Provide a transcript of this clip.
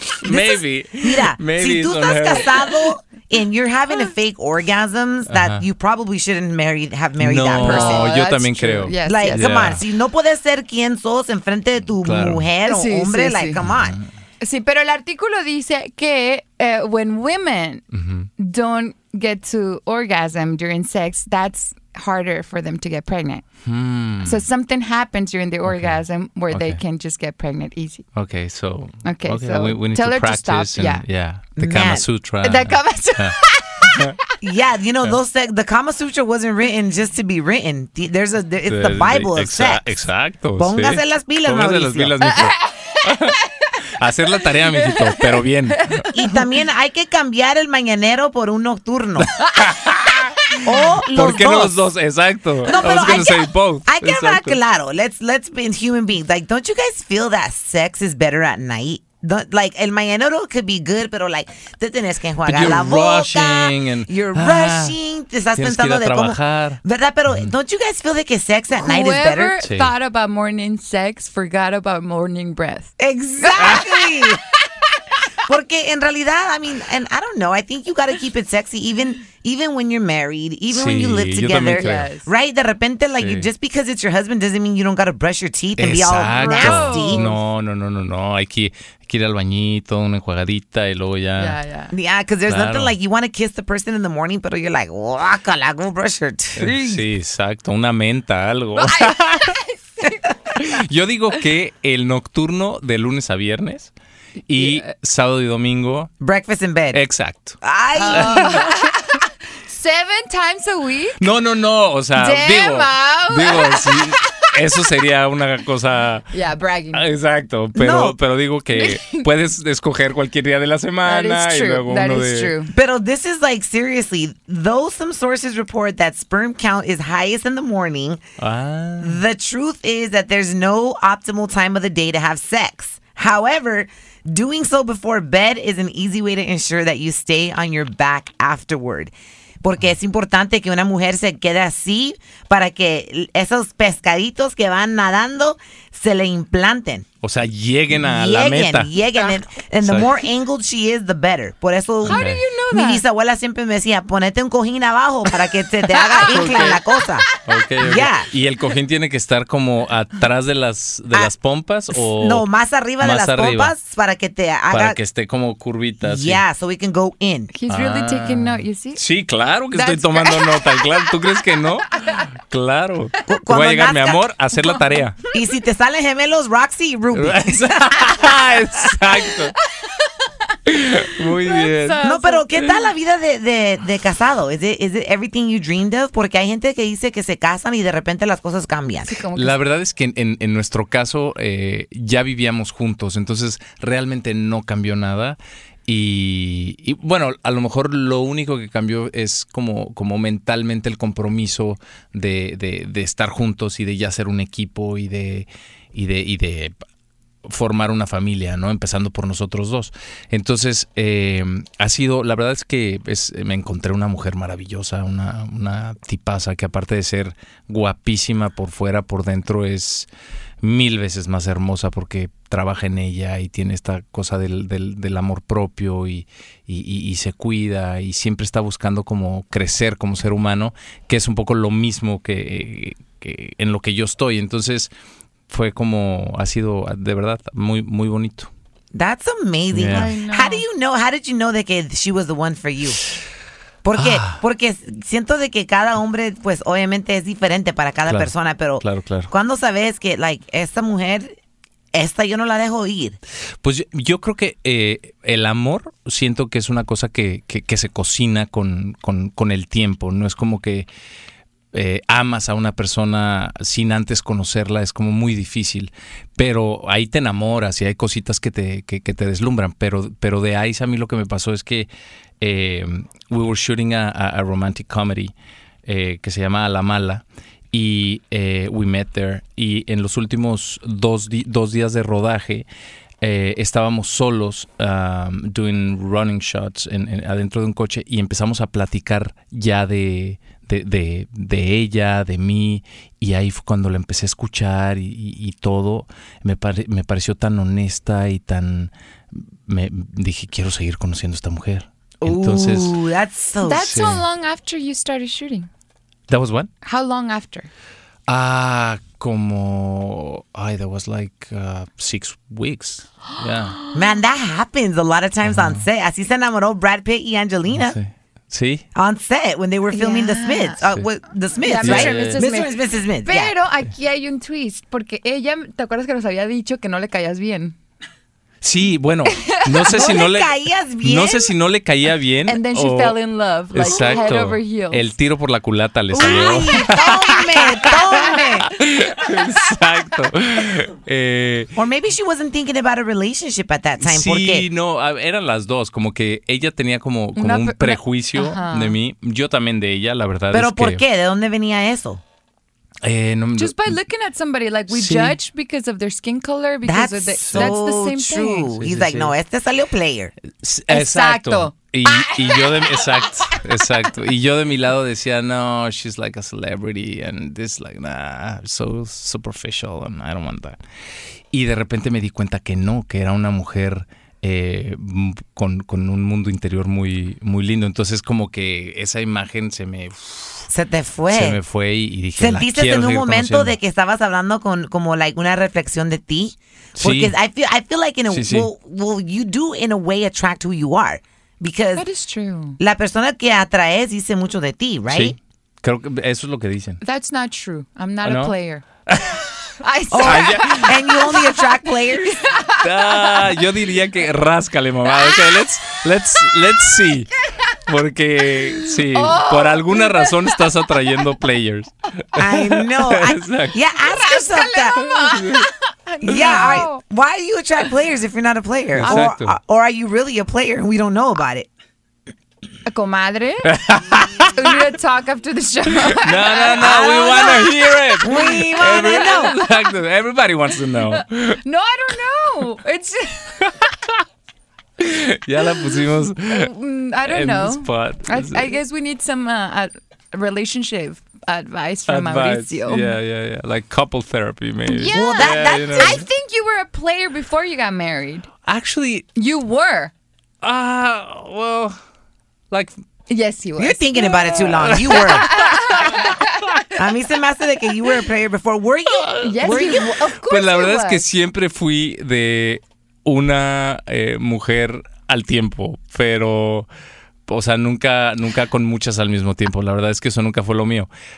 Maybe. Mira, Maybe si tú it's on estás her. casado and you're having a Ah. fake orgasms, that you probably shouldn't marry have married that No, person. Oh, yo that's también true. creo. Yes, Like, yes. come Yeah. on, si no puedes ser quien sos enfrente de tu Claro. mujer o Sí, sí, hombre, like, sí. come on. Sí, pero el artículo dice que eh, when women Mm-hmm. don't get to orgasm during sex, that's harder for them to get pregnant. So something happens during the orgasm where they Hmm. Okay. can just get pregnant easy. Okay, so Okay, so we, we need tell to her to practice. stop, And, yeah. the Kama Man. Sutra. That comes Yeah, you know, those sex, the Kama Sutra wasn't written just to be written. The- There's a, there- it's the Bible of Exa- sex. Exacto. Póngase sí. las pilas, Póngase las Mauricio. pilas, mijo. Hacer la tarea, mijito, pero bien. Y también hay que cambiar el mañanero por un nocturno. o los ¿Por qué no los dos? Exacto. No, I pero was hay gonna say que, both. hay que hablar Exacto. claro. Let's let's be human beings. Like, don't you guys feel that sex is better at night? Don't- like el mañanero could be good, pero like te tienes que enjuagar you're la boca. rushing and- you're ah, rushing. Te estás tienes que ir pensando a de cómo. trabajar. ¿Verdad? Pero don't you guys feel that que sex at night is Whoever better? Sí. thought about morning sex forgot about morning breath. Exactly. Porque en realidad, I mean, and I don't know. I think you got to keep it sexy, even even when you're married, even when you Sí, live yo también together, creo. Yes. right? De repente, like you- Sí. just because it's your husband doesn't mean you don't got to brush your teeth and be all Exacto. nasty. No, no, no, no, no. Hay que, hay que ir al bañito, una enjuagadita y luego ya. Yeah, yeah. Yeah, because there's nothing Claro. like you want to kiss the person in the morning, but you're like, guacala, go brush your Eh, teeth. Sí, exacto, una menta, algo. Yo digo que el nocturno de lunes a viernes y eh, sábado y domingo, Breakfast in Eh, bed. exacto. Ay, Seven times a week? No, no, no, o sea, Damn, digo, Mau. digo, sí, eso sería una cosa... Yeah, bragging. Exacto, pero, No. pero digo que puedes escoger cualquier día de la that semana is y true. luego That uno is de... true. Pero this is like seriously, though some sources report that sperm count is highest in the morning, Ah, The truth is that there's no optimal time of the day to have sex. However, doing so before bed is an easy way to ensure that you stay on your back afterward. Porque es importante que una mujer se quede así para que esos pescaditos que van nadando se le implanten. o sea, lleguen a la Lleguen, meta. lleguen. And, and the Sorry. more angled she is, the better. Por eso Ah. How do Okay. you know mi that? bisabuela siempre me decía, ponete un cojín abajo para que se te haga incline la cosa. Ok, ok. Ya. ¿Y el cojín tiene que estar como atrás de las, de Ah, las pompas o...? No, más arriba de Oh. más las arriba? pompas para que te haga. Para que esté como curvita. así. Yeah, so we can go in. He's really taking Ah. note, you see? Sí, claro que That's estoy tomando nota. Claro, ¿tú crees que no? Claro. Voy cuando a llegar, mi nazca. amor, a hacer la tarea. Y si te salen gemelos, Roxy y Ruby. Exacto. Muy bien. No, pero ¿qué tal la vida de, de, de casado? ¿Es it, is it everything you dreamed of? Porque hay gente que dice que se casan y de repente las cosas cambian. Como que La verdad es que en, en- en nuestro caso eh, ya vivíamos juntos, entonces realmente no cambió nada. Y, y, bueno, a lo mejor lo único que cambió es como, como mentalmente el compromiso de, de- de estar juntos y de ya ser un equipo y de, y de, y de formar una familia, ¿no? Empezando por nosotros dos. Entonces, eh, ha sido, la verdad es que es- me encontré una mujer maravillosa, una, una tipaza que aparte de ser guapísima por fuera, por dentro es mil veces más hermosa porque trabaja en ella y tiene esta cosa del, del- del amor propio y, y- y- y se cuida y siempre está buscando como crecer como ser humano, que es un poco lo mismo que, que en lo que yo estoy. Entonces fue como, ha sido de verdad muy, muy bonito. That's amazing. Yeah. I know. How do you know? How did you know de que she was the one for you? Porque, Ah. porque siento de que cada hombre, pues obviamente es diferente para cada Claro, persona, pero claro, claro. ¿cuándo sabes que, like, esta mujer, esta yo no la dejo ir? Pues yo, yo creo que eh, el amor siento que es una cosa que, que- que se cocina con, con- con el tiempo. No es como que eh, amas a una persona sin antes conocerla, es como muy difícil. Pero ahí te enamoras y hay cositas que te, que, que te deslumbran. Pero, pero de ahí a mí lo que me pasó es que eh, we were shooting a, a- a romantic comedy eh, que se llama A la mala. Y eh, we met there. Y en los últimos dos, di- dos días de rodaje, eh, estábamos solos um, doing running shots en- en- adentro de un coche y empezamos a platicar ya de, de, de- de ella, de mí, y ahí fue cuando la empecé a escuchar y, y- y todo. Me, pare- me pareció tan honesta y tan... Me dije, quiero seguir conociendo a esta mujer. Entonces... Uh. Ooh, that's so. That's Sí. how long after you started shooting. That was one? How long after? Ah, como... Ay, that was like uh, six weeks. Yeah. man, that happens a lot of times on set. Así se enamoró Brad Pitt y Angelina. Sí. Sí. On set when they were filming The Yeah. Smiths, uh, with- The Smiths, Yeah, right? Mr. and Mrs. Smith. Mr. and Mrs. Smith. yeah. Pero aquí hay un twist, porque ella, ¿te acuerdas que nos había dicho que no le caías bien? Sí, bueno, no sé ¿No si le no le caías bien? No sé si no le caía bien. And then she o- fell in love, like Oh, Exacto. head over heels. El tiro por la culata le Ay, salió. tome, tome. Exacto. Eh, Or maybe she wasn't thinking about a relationship at that time. sí, porque no, a- eran las dos, como que ella tenía como, como Una un pre- una- prejuicio Ajá. de mí, yo también de ella, la verdad. Pero es ¿por que, qué? ¿De dónde venía eso? eh, no- Just by looking at somebody, like we Sí. judge because of their skin color, because That's of the, so that's the same true. thing. He's sí, like, sí. no, este salió player. S- Exacto. Exacto. Y, Ah. y yo de exacto, exacto. Y yo de mi lado decía, no, she's like a celebrity and this like nah, so superficial and I don't want that. Y de repente me di cuenta que no, que era una mujer eh, m- con, con un mundo interior muy, muy lindo. Entonces como que esa imagen se me, Se te fue. se me fue y, y dije, ¿Sentiste la quiero en un seguir momento de conociendo". que estabas hablando con como like una reflexión de ti? Sí. Porque I feel I feel like in a Sí, sí. Well, well, you do in a way attract who you are because That is true. la persona que atraes dice mucho de ti, right? Sí, creo que eso es lo que dicen. That's not true. I'm not No? a player. I Oh, said- and you only attract players. Ah, yo diría que ráscale, mamá. Ok, let's, let's, let's see. Porque sí, Oh. por alguna razón estás atrayendo players. I know. I- Exacto. yeah, ask yourself that. yeah, all right. why do you attract players if you're not a player? Or, uh, Exacto. or are you really a player and we don't know about it? comadre. We're gonna talk after the show. No, no, no, Ah, we want to hear it. We want to know. Exacto, everybody wants to know. No, I don't know. It's Ya la pusimos Mm, I don't en know. spot. I, I guess we need some uh, ad- relationship advice from Advice. Mauricio. Yeah, yeah, yeah. Like couple therapy, maybe. Yeah. Well, that- Yeah, you that's- know. I think you were a player before you got married. Actually, You were. ah, well, like Yes, you were. You're thinking about it too long. You were. A mí se me hace de que you were a player before. Were Ah, you? Yes, Were you, you? were. Of course Pues la you verdad es were. que siempre fui de una eh, mujer al tiempo, pero, o sea, nunca, nunca con muchas al mismo tiempo. La verdad es que eso nunca fue lo mío.